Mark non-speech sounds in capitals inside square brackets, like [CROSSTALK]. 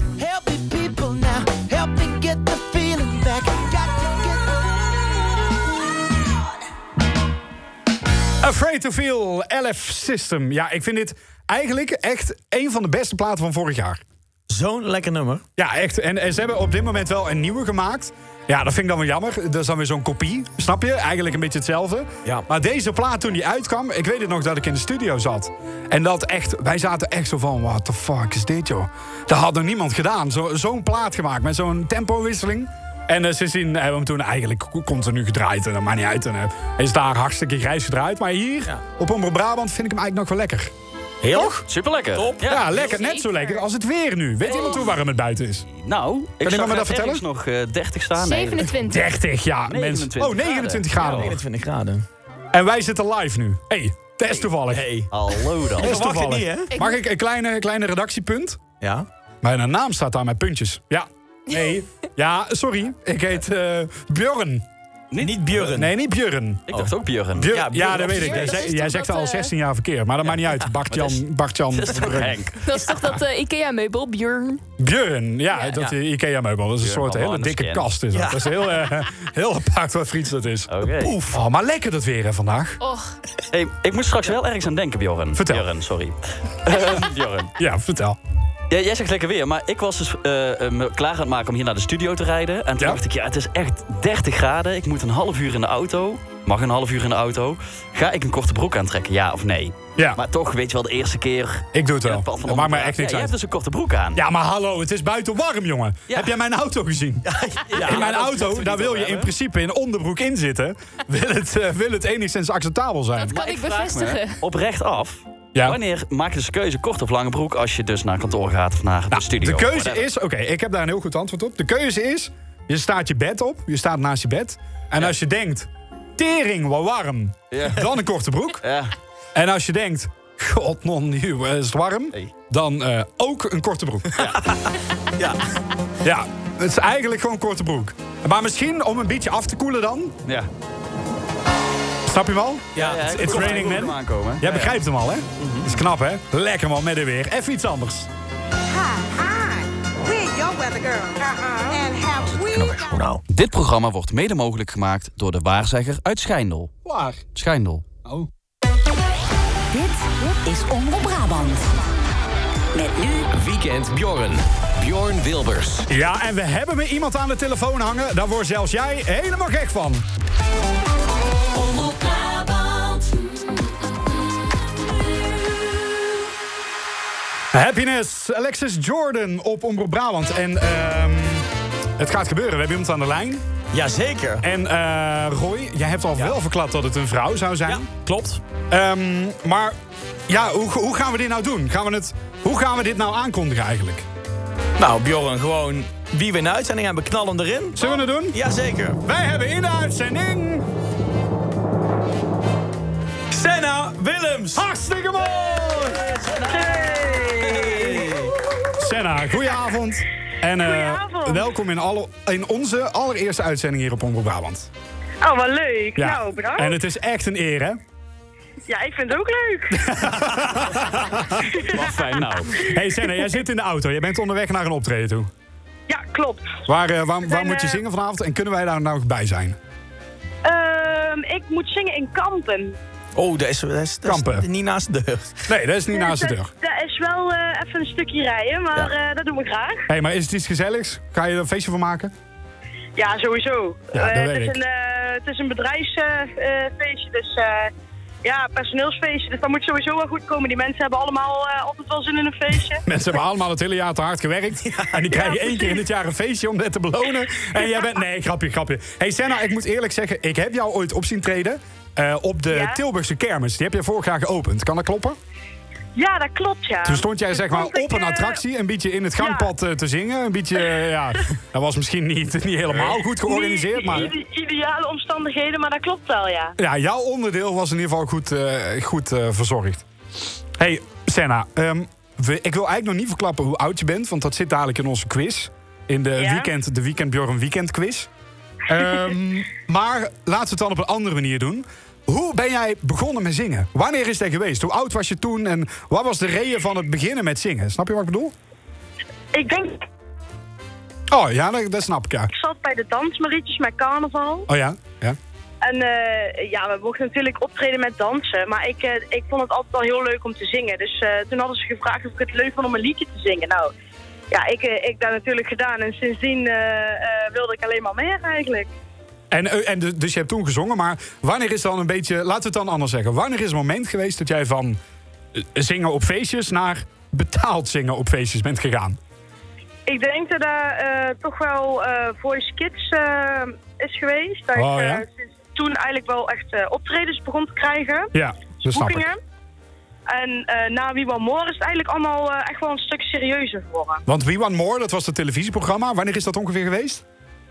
Help me, people now. Help me get the feeling back. Got to get Afraid to Feel, LF System. Ja, ik vind dit eigenlijk echt een van de beste platen van vorig jaar. Zo'n lekker nummer. Ja, echt. En, en ze hebben op dit moment wel een nieuwe gemaakt. Ja, dat vind ik dan wel jammer. Dat is dan weer zo'n kopie. Snap je? Eigenlijk een beetje hetzelfde. Maar deze plaat toen die uitkwam, ik weet het nog dat ik in de studio zat. En dat echt, wij zaten echt zo van, what the fuck is dit joh? Dat had nog niemand gedaan. Zo- Zo'n plaat gemaakt met zo'n tempowisseling. En eh, sindsdien hebben we hem toen eigenlijk co- continu gedraaid. En dat maakt niet uit. En eh, hij is daar hartstikke grijs gedraaid. Maar hier, op Omroep Brabant, vind ik hem eigenlijk nog wel lekker. Heel? Superlekker. Top. Ja, lekker. Net zo lekker als het weer nu. Weet iemand hoe warm het buiten is? Nou, Kan ik iemand zag me dat net vertellen? ergens nog eh, 30 staan. Nee, 27. 30, ja. mensen. Oh, 29 graden. Ja, 29 graden. En wij zitten live nu. hey, dat is toevallig. Hey. Hallo Dat dan. is verwacht het toevallig. niet, hè? Mag ik een kleine, kleine redactiepunt? Ja. Mijn naam staat daar met puntjes. Ja. Nee. [LAUGHS] ja, sorry. Ik heet eh Björn. Niet, Björn. Nee, niet Björn. Ik dacht ook Björn. Björn- Ja, ja, Björn dat of weet ik. Björn, Jij, dat is jij toch zegt dat, al eh, 16 jaar verkeer, maar dat maakt niet uit. Bart-Jan. Bart-Jan. [LAUGHS] Dat is toch Brugge. Henk? Dat is toch dat eh, IKEA-meubel, Björn? Björn, ja, dat ja. IKEA-meubel. Dat is een Björn soort hele Albanus dikke ken. kast. Is dat. Ja. dat is heel, eh, heel apart wat friets dat is. Poef. Oh, maar lekker dat weer hè, vandaag. Och, Hey, ik moest straks wel ergens aan denken, Bjorn. Vertel. Bjorn, sorry. [LAUGHS] Ehm, Bjorn. Ja, vertel. Ja, jij zegt lekker weer, maar ik was dus eh, eh, me klaar aan het maken om hier naar de studio te rijden. En toen dacht ik, ja, het is echt 30 graden. Ik moet een half uur in de auto. Mag een half uur in de auto. Ga ik een korte broek aantrekken, ja of nee? Ja. Maar toch, weet je wel, de eerste keer... Ik doe het in wel. pad van Dat maakt mij Omroep echt niks ja, uit. Je hebt dus een korte broek aan. Ja, maar hallo, het is buiten warm, jongen. Heb jij mijn auto gezien? Ja, in mijn dat moeten auto, we daar niet wil over je in hebben. principe in onderbroek in zitten. Wil het, eh, wil het enigszins acceptabel zijn? kan ik vraag me bevestigen. Oprecht af. Ja. Wanneer maak je dus de keuze kort of lange broek als je dus naar kantoor gaat of naar de studio? Nou, De keuze Whatever. is, oké, ik heb daar een heel goed antwoord op. De keuze is, je staat je bed op, je staat naast je bed. En als je denkt, tering, wat warm, Ja. dan een korte broek. Ja. En als je denkt, god non, nieuw, is het warm, dan eh, ook een korte broek. Ja. ja, het is eigenlijk gewoon korte broek. Maar misschien om een beetje af te koelen dan. Ja. Snap je hem al? Ja, ja, ik It's kon raining hem man. aankomen. Jij begrijpt hem al, hè? Mhm. Is knap, hè? Lekker man, met en weer. Even iets anders. We're your weather girl. And have we Dit programma wordt mede mogelijk gemaakt door de waarzegger uit Schijndel. Waar? Schijndel. Dit is Omroep Brabant. Met nu. Weekend Bjorn. Bjorn Wilbers. Ja, en we hebben weer iemand aan de telefoon hangen. Daar word zelfs jij helemaal gek van. Omroep Brabant. Happiness, Alexis Jordan op Omroep Brabant. En ehm, het gaat gebeuren, we hebben iemand aan de lijn. Jazeker. En eh, Roy, jij hebt al wel verklapt dat het een vrouw zou zijn. klopt. Ehm, maar ja, hoe, hoe gaan we dit nou doen? Gaan we het, hoe gaan we dit nou aankondigen eigenlijk? Nou, Bjorn, gewoon wie we in de uitzending hebben, knal hem erin. Zullen we het doen? Jazeker. Wij hebben in de uitzending... Senna Willems. Oh, Hartstikke mooi! Senna, goedenavond. En eh, welkom in, alle, in onze allereerste uitzending hier op Omroep Brabant. Oh, wat leuk. Nou, bedankt. En het is echt een eer, hè? Ja, ik vind het ook leuk. Wat fijn nou. hey Senna, jij zit in de auto. Jij bent onderweg naar een optreden toe. Ja, klopt. Waar, eh, waar, waar En, moet je eh, zingen vanavond en kunnen wij daar nou nog bij zijn? Ehm, ik moet zingen in Kampen. Oh, dat is, dat is, dat is Kampen. niet naast de deur. Nee, dat is niet Ja, naast de dat- deur. Dat is wel eh, even een stukje rijden, maar eh, dat doen we graag. Hé, maar is het iets gezelligs? Ga je er een feestje van maken? Ja, sowieso. Ja, dat Eh, weet het, is ik. een, eh, het is een bedrijfsfeestje, dus eh, ja, personeelsfeestje. Dus dat moet sowieso wel goed komen. Die mensen hebben allemaal eh, altijd wel zin in een feestje. [LAUGHS] Mensen hebben allemaal het hele jaar te hard gewerkt. En die krijgen één keer in het jaar een feestje om dat te belonen. En jij bent... Nee, grapje, grapje. hey Senna, ik moet eerlijk zeggen, ik heb jou ooit op zien treden... eh, op de Tilburgse kermis. Die heb je vorig jaar geopend. Kan dat kloppen? Ja, dat klopt, ja. Toen stond jij zeg maar stond ik, op een eh, attractie, een beetje in het gangpad eh, te zingen. Een beetje, eh, [LAUGHS] ja, dat was misschien niet, niet helemaal goed georganiseerd, Niet maar... ide- ideale omstandigheden, maar dat klopt wel, ja. Ja, jouw onderdeel was in ieder geval goed, eh, goed eh, verzorgd. hey, Senna. ehm, we- ik wil eigenlijk nog niet verklappen hoe oud je bent, want dat zit dadelijk in onze quiz. In de Ja. weekend, de Weekend Bjorn Weekend quiz. Ehm, maar laten we het dan op een andere manier doen. Hoe ben jij begonnen met zingen? Wanneer is dat geweest? Hoe oud was je toen? En wat was de reden van het beginnen met zingen? Snap je wat ik bedoel? Ik denk, Oh ja, dat, dat snap ik ja. ik zat bij de dansmarietjes met carnaval. Oh ja, ja. En eh, ja, we mochten natuurlijk optreden met dansen. Maar ik, eh, ik vond het altijd al heel leuk om te zingen. Dus eh, toen hadden ze gevraagd of ik het leuk vond om een liedje te zingen. Nou, ja, ik, eh, ik dat natuurlijk gedaan. En sindsdien eh, eh, wilde ik alleen maar meer eigenlijk. En, eh, en de- dus je hebt toen gezongen, maar wanneer is dan een beetje... Laten we het dan anders zeggen. Wanneer is een moment geweest dat jij van eh, zingen op feestjes... naar betaald zingen op feestjes bent gegaan? Ik denk dat daar eh, toch wel eh, Voice Kids eh, is geweest. Dat Oh, ik eh, ja? sinds toen eigenlijk wel echt eh, optredens begon te krijgen. Ja, dat snap ik. boekingen. En eh, na Wie Will More is het eigenlijk allemaal eh, echt wel een stuk serieuzer geworden. Want We Want More, dat was het televisieprogramma. Wanneer is dat ongeveer geweest?